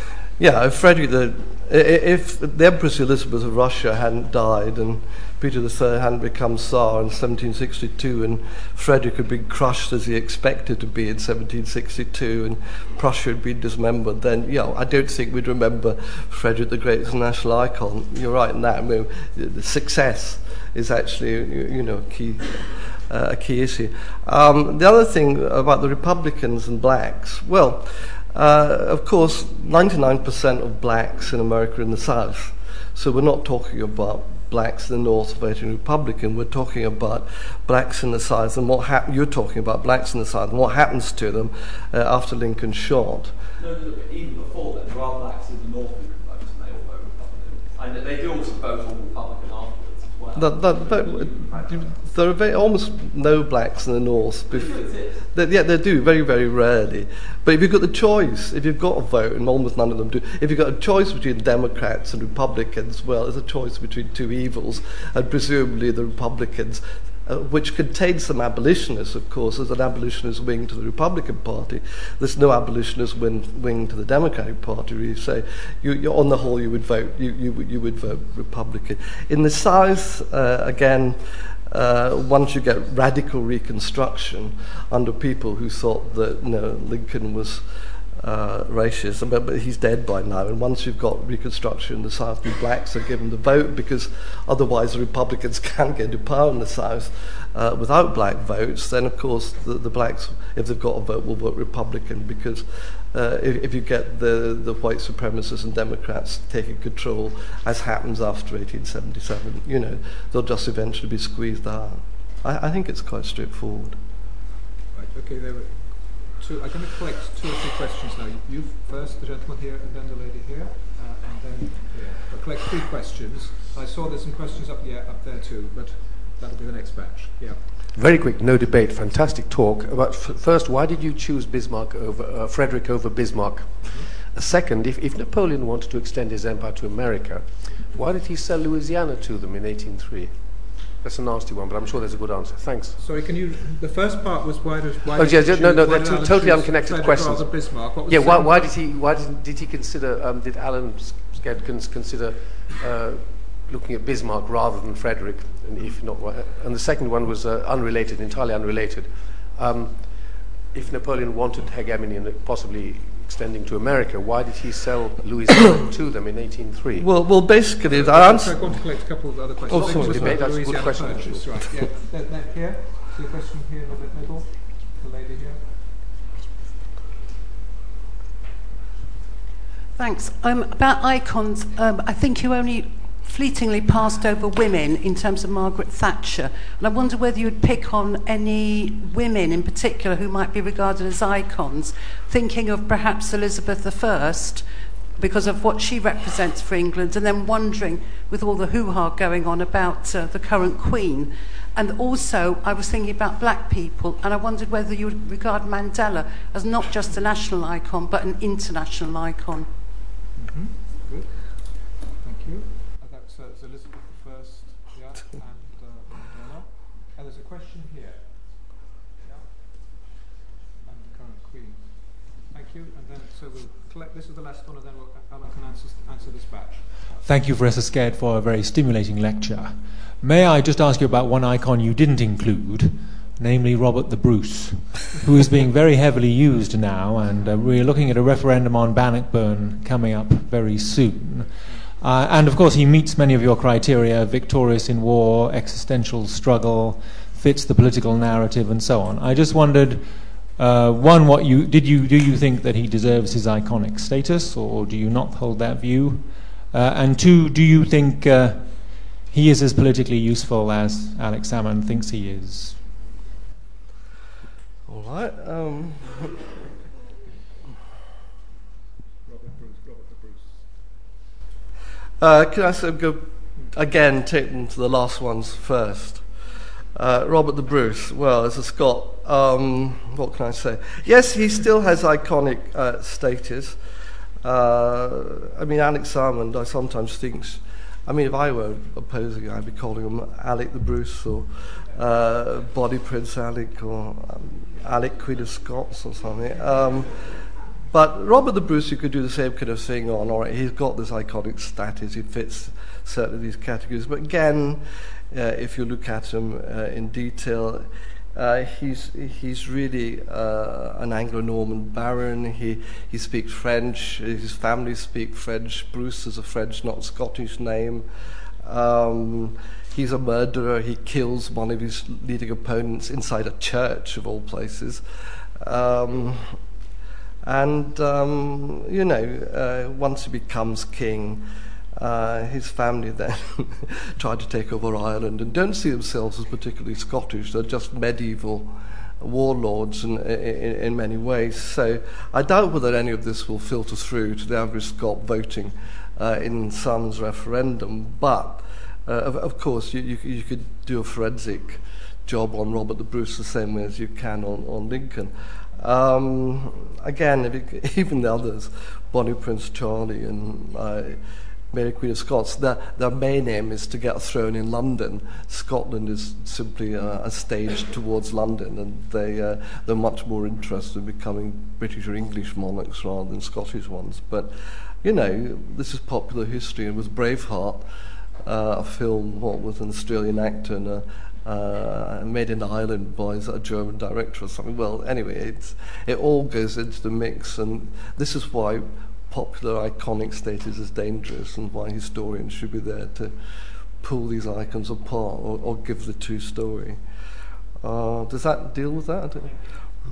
yeah, if Frederick the if the Empress Elizabeth of Russia hadn't died and Peter III hadn't become Tsar in 1762 and Frederick had been crushed as he expected to be in 1762 and Prussia had been dismembered, then, yeah, I don't think we'd remember Frederick the Great as a national icon. You're right in that. I mean, the success is actually, you know, key uh, a key issue. Um, the other thing about the Republicans and blacks, well, uh, of course, 99% of blacks in America are in the South. So we're not talking about blacks in the North voting Republican. We're talking about blacks in the South and what hap- you're talking about blacks in the South and what happens to them uh, after Lincoln's shot. No, no, even before then, there are blacks in the North who can vote and they all vote Republican. And they do also vote all Republican afterwards as well. That, that, that, there are very, almost no blacks in the north. They, yeah, they do, very, very rarely. But if you've got the choice, if you've got a vote, and almost none of them do, if you've got a choice between Democrats and Republicans, well, it's a choice between two evils, and presumably the Republicans uh, which contains some abolitionists, of course. There's an abolitionist wing to the Republican Party. There's no abolitionist wing, wing to the Democratic Party. Where You say, you, on the whole, you would vote, you, you, you would vote Republican. In the South, uh, again, uh, once you get radical reconstruction under people who thought that you know, Lincoln was uh, racist, but, but he's dead by now. And once you've got reconstruction in the South, the blacks are given the vote because otherwise the Republicans can't get to power in the South uh, without black votes. Then, of course, the, the blacks, if they've got a vote, will vote Republican because uh, if, if you get the, the white supremacists and Democrats taking control, as happens after 1877, you know, they'll just eventually be squeezed out. I, I think it's quite straightforward. Right, okay, there were two, I'm going to collect two or three questions now. You first, the gentleman here, and then the lady here, uh, and then here. I'll collect three questions. I saw there's some questions up, yeah, up there too, but that'll be the next batch. Yeah. Very quick, no debate, fantastic talk. About f- first, why did you choose Bismarck over uh, Frederick over Bismarck? Mm-hmm. Second, if, if Napoleon wanted to extend his empire to America, why did he sell Louisiana to them in 1803? That's a nasty one, but I'm sure there's a good answer. Thanks. Sorry, can you? The first part was why does why? Oh, yeah, yeah, no, no, they're two totally unconnected questions. Yeah, why, why, did he? Why did, did he consider? Um, did Alan Gedkins consider uh, looking at Bismarck rather than Frederick? And if not, and the second one was uh, unrelated, entirely unrelated. Um, if Napoleon wanted hegemony and possibly extending to America, why did he sell Louisiana to them in 1803? Well, well, basically, I answer. I want to collect a couple of other questions. Oh, sorry, debate. That's a good question. Purchase, right. Yeah. that, that here. See a question here in the middle. The lady here. Thanks. Um, about icons, um, I think you only fleetingly passed over women in terms of Margaret Thatcher. And I wonder whether you'd pick on any women in particular who might be regarded as icons, thinking of perhaps Elizabeth I because of what she represents for England, and then wondering, with all the hoo ha going on about uh, the current Queen. And also, I was thinking about black people, and I wondered whether you would regard Mandela as not just a national icon, but an international icon. collect, this is the last one, and then we'll, Alan can answer, answer this batch. Thank you, Professor Sked, for a very stimulating lecture. May I just ask you about one icon you didn't include, namely Robert the Bruce, who is being very heavily used now, and uh, we're looking at a referendum on Bannockburn coming up very soon. Uh, and of course, he meets many of your criteria victorious in war, existential struggle, fits the political narrative, and so on. I just wondered uh, one, what you did you do you think that he deserves his iconic status, or do you not hold that view? Uh, and two, do you think uh, he is as politically useful as Alex Salmond thinks he is? All right. Um. Uh, can I of go again, take them to the last ones first? Uh, Robert the Bruce, well, as a Scot, um, what can I say? Yes, he still has iconic uh, status. Uh, I mean, Alex Salmond, I sometimes think, I mean, if I were opposing, I'd be calling him Alec the Bruce or uh, Bonnie Prince Alec or um, Alec Queen of Scots or something. Um, but Robert the Bruce, you could do the same kind of thing on, or he's got this iconic status, he fits certainly these categories. But again, uh, if you look at him uh, in detail, uh, he's he's really uh, an Anglo-Norman baron. He he speaks French. His family speak French. Bruce is a French, not Scottish name. Um, he's a murderer. He kills one of his leading opponents inside a church, of all places. Um, and um, you know, uh, once he becomes king. Uh, his family then tried to take over Ireland and don't see themselves as particularly Scottish. They're just medieval warlords in, in, in, many ways. So I doubt whether any of this will filter through to the average Scot voting uh, in Salmond's referendum. But uh, of, of, course, you, you, you, could do a forensic job on Robert the Bruce the same way as you can on, on Lincoln. Um, again, even the others, Bonnie Prince Charlie and uh, Mary Queen of Scots, their, their main aim is to get a throne in London. Scotland is simply a, a stage towards London, and they, uh, they're much more interested in becoming British or English monarchs rather than Scottish ones. But, you know, this is popular history, and with Braveheart, uh, a film, what, with an Australian actor and a, uh, made in Ireland by a German director or something. Well, anyway, it's, it all goes into the mix, and this is why popular iconic status is dangerous and why historians should be there to pull these icons apart or, or give the true story. Uh, does that deal with that?